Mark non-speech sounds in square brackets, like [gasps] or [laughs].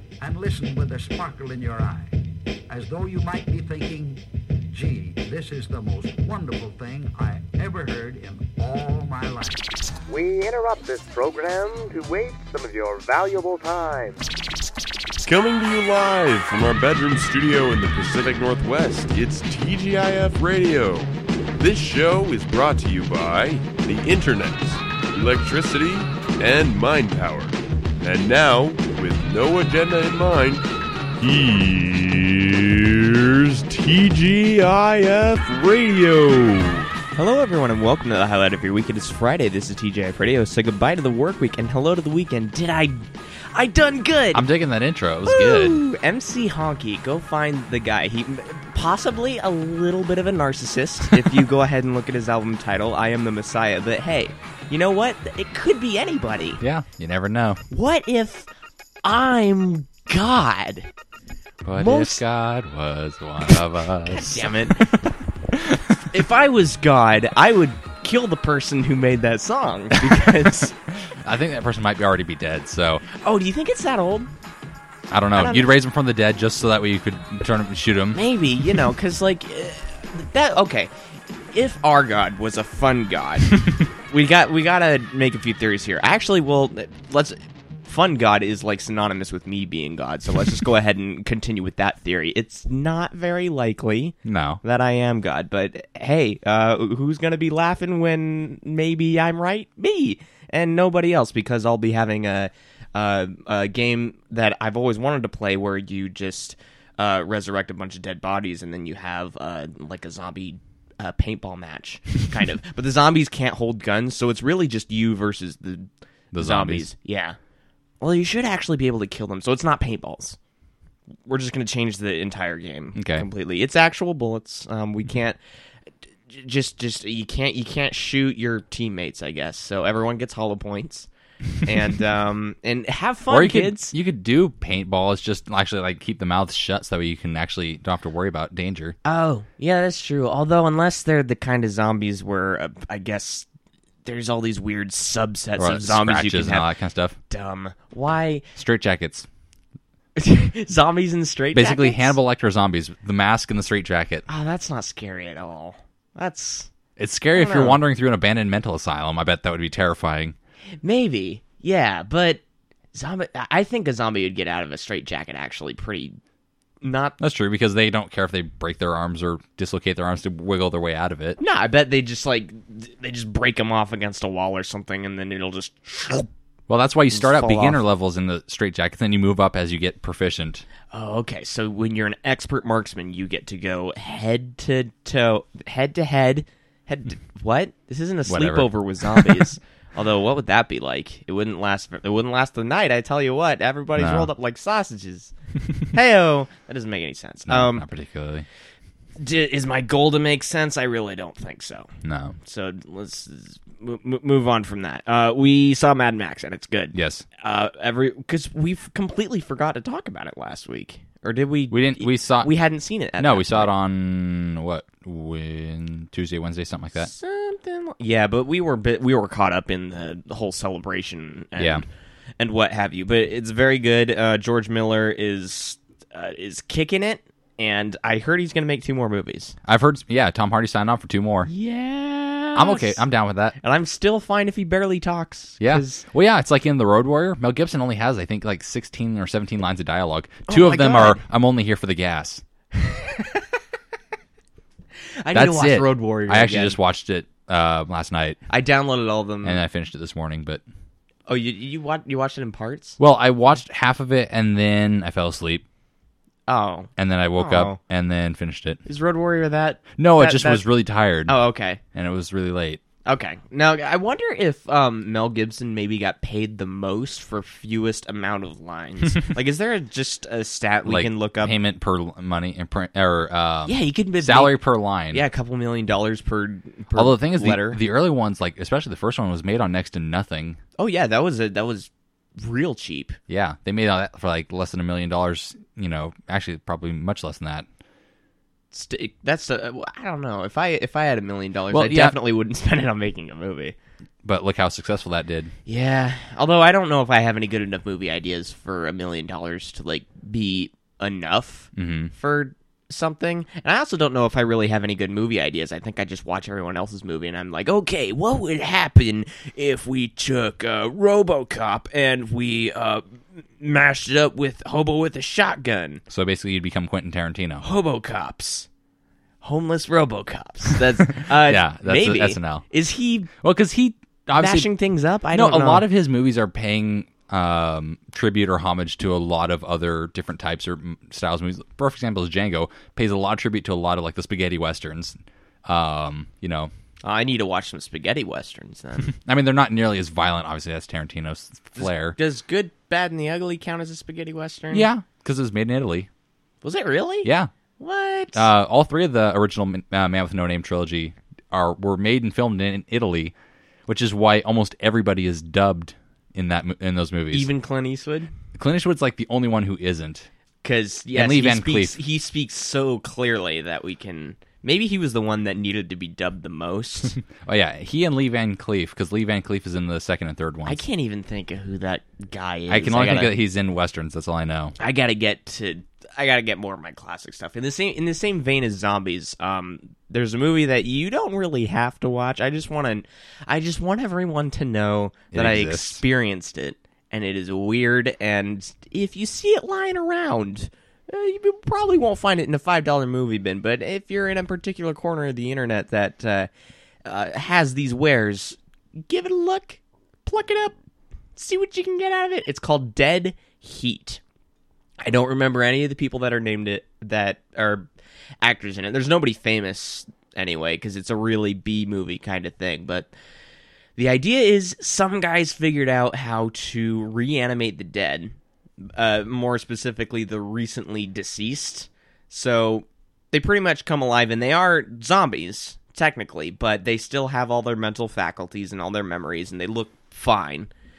and listen with a sparkle in your eye, as though you might be thinking, gee, this is the most wonderful thing I ever heard in all my life. We interrupt this program to waste some of your valuable time. Coming to you live from our bedroom studio in the Pacific Northwest, it's TGIF Radio. This show is brought to you by the Internet, electricity, and mind power. And now, with no agenda in mind, here's TGIF Radio. Hello, everyone, and welcome to the highlight of your week. It is Friday. This is TJF Radio. So goodbye to the work week and hello to the weekend. Did I? I done good. I'm digging that intro. It was good. Woo! MC Honky, go find the guy. He possibly a little bit of a [laughs] narcissist. if you go ahead and look at his album title, "I Am the Messiah," but hey, you know what? It could be anybody. Yeah, you never know. What if I'm God? What Most- if God was one of us? Damn [laughs] it! if I was God, I would kill the person who made that song [laughs] because. I think that person might be already be dead. So oh, do you think it's that old? I don't know. I don't- You'd raise him from the dead just so that way you could turn him and shoot him. Maybe, you know, because, like, uh, that, okay. If our God was a fun God, we got, we gotta make a few theories here. Actually, well, let's, fun God is, like, synonymous with me being God, so let's just go ahead and continue with that theory. It's not very likely No. that I am God, but hey, uh, who's gonna be laughing when maybe I'm right? Me! And nobody else, because I'll be having a, a, a game that I've always wanted to play where you just uh, resurrect a bunch of dead bodies and then you have uh, like a zombie. uh paintball [laughs] match, kind of, but the zombies can't hold guns, so it's really just you versus the The zombies. Yeah. Well, you should actually be able to kill them, so it's not paintballs we're just going to change the entire game Okay. completely. It's actual bullets. Um, we can't j- just just you can't you can't shoot your teammates. I guess so. Everyone gets hollow [laughs] points, and um and have fun, Or you kids. could you could do paintballs, just actually like keep the mouths shut so that way you can actually don't have to worry about danger. Oh, yeah, that's true. Although, unless they're the kind of zombies where uh, I guess there's all these weird subsets Or of zombies you scratches can and have. all that kind of stuff. Dumb. Why [laughs] Straight jackets. zombies in straight? Basically jackets? Hannibal Lecter zombies, the mask and the straight jacket. Oh, that's not scary at all. That's It's scary if don't you're know. wandering through an abandoned mental asylum. I bet that would be terrifying. Maybe. Yeah, but zombie I think a zombie would get out of a straitjacket actually pretty not That's true because they don't care if they break their arms or dislocate their arms to wiggle their way out of it. No, I bet they just like they just break them off against a wall or something and then it'll just Well, that's why you start out fall beginner off. levels in the straight jacket, then you move up as you get [laughs] proficient. Oh, okay. So when you're an expert marksman, you get to go head to toe, head to head, head to, what? This isn't a Whatever. sleepover with zombies. [laughs] Although, what would that be like? It wouldn't last. It wouldn't last the night. I tell you what, everybody's No. rolled up like sausages. [laughs] Heyo, that doesn't make any sense. um, Not particularly. D- is my goal to make sense? I really don't think so. No. So let's m- m- move on from that. Uh, we saw Mad Max and it's good. Yes. Uh, every because we f- completely forgot to talk about it last week, or did we? We didn't- we saw- We hadn't seen it. At No, that we saw it on what? When Tuesday, Wednesday, something like that. something. li- Yeah, but we were bit, we were caught up in the, the whole celebration. And, Yeah. and what have you? But it's very good. Uh, George Miller is uh, is kicking it, and I heard he's going to make two more movies. I've heard yeah, Tom Hardy signed on for two more. Yeah, I'm okay. I'm down with that. and I'm still fine if he barely talks. Yeah. 'cause- Well, yeah, it's like in The Road Warrior. Mel Gibson only has, I think, like 16 or 17 lines of dialogue. Two Oh my of them God. are, I'm only here for the gas. I need That's to watch it. Road Warrior. I actually again. Mm. just watched it uh, last night I downloaded all of them. and I finished it this morning, but oh, you you watched you watched it in parts? Well, I watched half of it and then I fell asleep Oh, and then I woke Oh. up and then finished it. is Road Warrior that? No, I that- just that- was really tired Oh, okay, and it was really late. okay. Now I wonder if um, Mel Gibson maybe got paid the most for fewest amount of [laughs] lines. like, is there a, just a stat we like can look up? payment per l- money and per, or um, yeah, you could make- salary per line. Yeah, a couple million dollars per. per Although the thing is, letter. the, the early ones, like especially the first one, was made on next to nothing. oh yeah, that was a that was real cheap. Yeah, they made all that for like less than a million dollars. You know, actually probably much less than that. St- that's a, I don't know if I if I had a million dollars, Well, I [laughs] yeah. definitely wouldn't spend it on making a movie. But look how successful that did. Yeah. Although I don't know if I have any good enough movie ideas for a million dollars to like be enough for something. And I also don't know if I really have any good movie ideas. I think I just watch everyone else's movie and I'm like, okay, what would happen if we took uh, RoboCop and we uh, mashed it up with Hobo with a Shotgun? So basically, you'd become Quentin [gasps] Tarantino. Hobocops. Homeless Robocops. [laughs] That's uh, Yeah, that's a- maybe. that's an L. Is he Well, because he obviously mashing things up? I no, don't know. a lot of his movies are paying um, tribute or homage to a lot of other different types or mm, styles of movies. Perfect example is Django pays a lot of tribute to a lot of like the spaghetti westerns. Um, you know, Oh, I need to watch some spaghetti westerns then. [laughs] I mean they're not nearly as violent. Obviously, that's Tarantino's flair. Does Good, Bad, and the Ugly count as a spaghetti western? Yeah, because it was made in Italy. Was it really? Yeah, What? uh, all three of the original Man- uh, Man with No Name trilogy are were made and filmed in Italy, which is why almost everybody is dubbed in that mo- in those movies. Even Clint Eastwood? Clint Eastwood's like the only one who isn't. Because yes, Lee he, Van speaks, Cleef. he speaks so clearly that we can. Maybe he was the one that needed to be dubbed the [laughs] most. Oh yeah, he and Lee Van Cleef because Lee Van Cleef is in the second and third ones. I can't even think of who that guy is. I can only gotta, think that he's in westerns. That's all I know. I gotta get to. I gotta get more of my classic stuff. In the same in the same vein as zombies, um, there's a movie that you don't really have to watch. I just want to. I just want everyone to know that I exists. experienced it, and it is weird. And if you see it lying around. Uh, you probably won't find it in a five dollar movie bin, but if you're in a particular corner of the internet that uh, uh, has these wares, give it a look, pluck it up, see what you can get out of it. It's called Dead Heat. I don't remember any of the people that are named it that are actors in it. There's nobody famous anyway because it's a really B movie kind of thing. But the idea is some guys figured out how to reanimate the dead, uh, more specifically the recently deceased. So they pretty much come alive and they are zombies technically, but they still have all their mental faculties and all their memories and they look fine